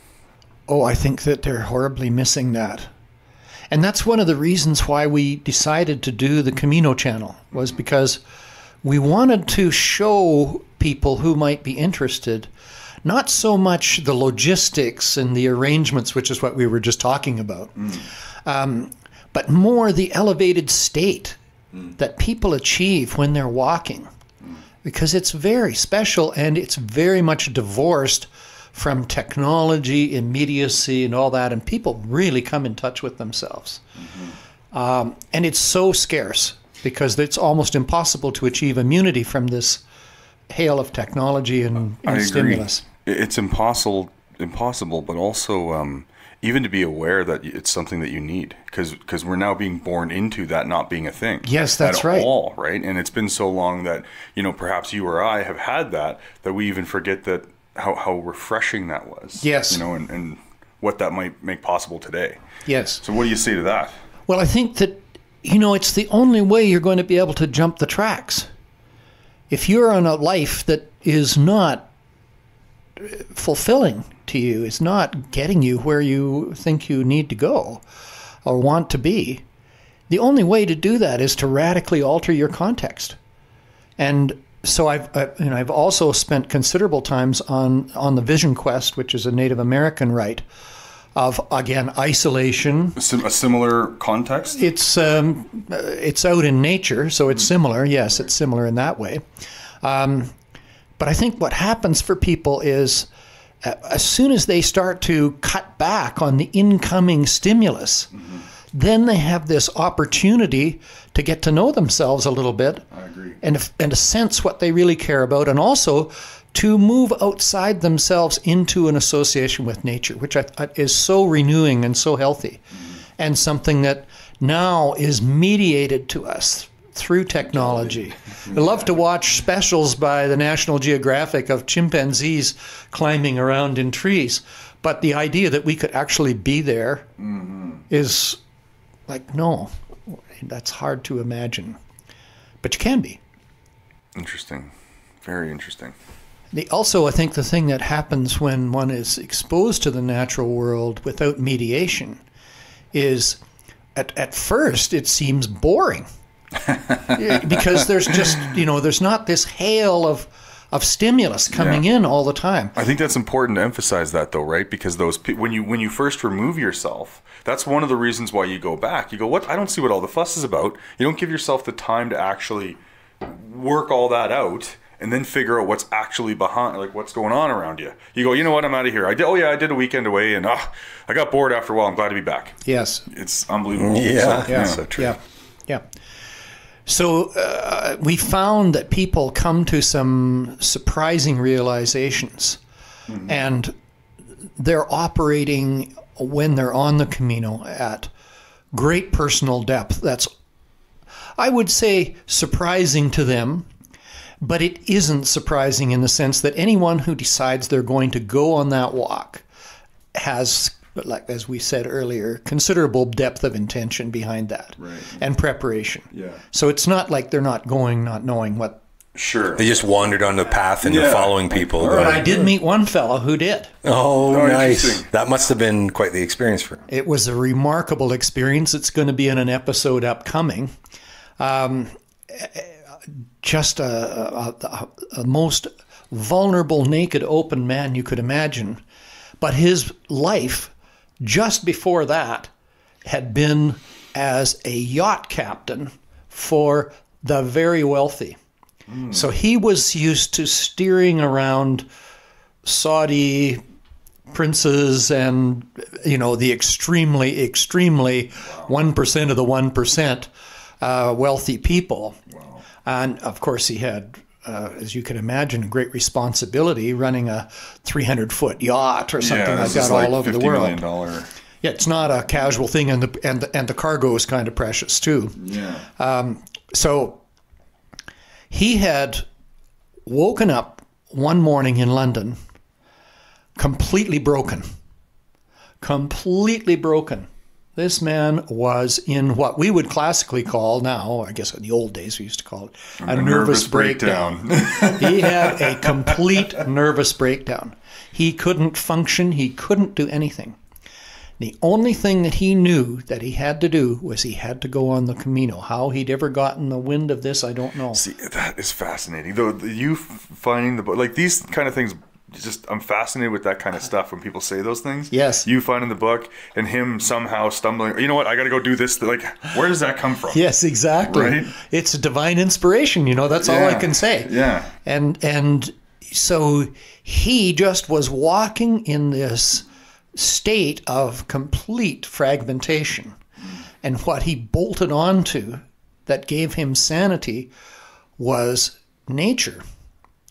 Oh, I think that they're horribly missing that. And that's one of the reasons why we decided to do the Camino channel was because we wanted to show people who might be interested not so much the logistics and the arrangements, which is what we were just talking about, mm um, but more the elevated state mm. that people achieve when they're walking, mm. because it's very special and it's very much divorced from technology, immediacy, and all that, and people really come in touch with themselves. Mm-hmm. Um, and it's so scarce. because it's almost impossible to achieve immunity from this hail of technology and, and stimulus. It's impossible, impossible, but also um, even to be aware that it's something that you need because because we're now being born into that not being a thing. Yes, that's at right. All right, and it's been so long that you know perhaps you or I have had that that we even forget that how how refreshing that was. Yes. you know, and, and what that might make possible today. Yes. So what do you say to that? Well, I think that, you know, it's the only way you're going to be able to jump the tracks. If you're on a life that is not uh, fulfilling to you, is not getting you where you think you need to go or want to be, the only way to do that is to radically alter your context. And so I've, I, you know, I've also spent considerable times on, on the Vision Quest, which is a Native American rite of, again, isolation, A, similar context. it's um, uh, it's out in nature, so it's similar. Yes, it's similar in that way. Um, but I think what happens for people is uh, as soon as they start to cut back on the incoming stimulus, then they have this opportunity to get to know themselves a little bit and and to sense what they really care about, and also to move outside themselves into an association with nature, which I, I- uh, is so renewing and so healthy, mm-hmm. and something that now is mediated to us through technology. I love to watch specials by the National Geographic of chimpanzees climbing around in trees, but the idea that we could actually be there mm-hmm. is like no, that's hard to imagine, but you can be. Interesting. Very interesting. The, also, I think the thing that happens when one is exposed to the natural world without mediation is at, at first it seems boring because there's just, you know, there's not this hail of, of stimulus coming Yeah. in all the time. I think that's important to emphasize that though, right? Because those pe- when you when you first remove yourself, that's one of the reasons why you go back. You go, "What? I don't see what all the fuss is about." You don't give yourself the time to actually work all that out and then figure out what's actually behind like what's going on around you. You go, "You know what? I'm out of here. I did Oh yeah, I did a weekend away and ah, I got bored after a while. I'm glad to be back." Yes. It's unbelievable. Yeah, So, Yeah. so true. Yeah, yeah. So uh, we found that people come to some surprising realizations, and they're operating when they're on the Camino at great personal depth. That's, I would say, surprising to them. But it isn't surprising in the sense that anyone who decides they're going to go on that walk has, like as we said earlier, considerable depth of intention behind that Right. and preparation. Yeah. So it's not like they're not going, not knowing what. Sure. They just wandered on the path and Yeah. they're following people. But I did meet one fellow who did. Oh, Oh, nice. That must have been quite the experience for him. It was a remarkable experience. It's going to be in an episode upcoming. Um, just a, a, a, a most vulnerable, naked, open man you could imagine. But his life just before that had been as a yacht captain for the very wealthy. So he was used to steering around Saudi princes and you know the extremely extremely one percent of the one percent uh, wealthy people, and of course he had. Uh, as you can imagine, a great responsibility running a 300 foot yacht or something yeah, like that all like over the $50 world. million dollar. Yeah, it's not a casual thing, and the and the, and the cargo is kind of precious too. Yeah. So he had woken up one morning in London completely broken. Completely broken. This man was in what we would classically call now, I guess in the old days we used to call it, a, nervous, breakdown. he had a complete nervous breakdown. He couldn't function, he couldn't do anything. The only thing that he knew that he had to do was he had to go on the Camino. How he'd ever gotten the wind of this, I don't know. See, that is fascinating. Though you finding the book, like these kind of things, just I'm fascinated with that kind of stuff when people say those things. Yes. You finding the book and him somehow stumbling. You know what? I got to go do this. Like, where does that come from? Yes, exactly. Right? It's a divine inspiration, you know, that's all I can say. Yeah. And and so he just was walking in this state of complete fragmentation. And what he bolted onto that gave him sanity was nature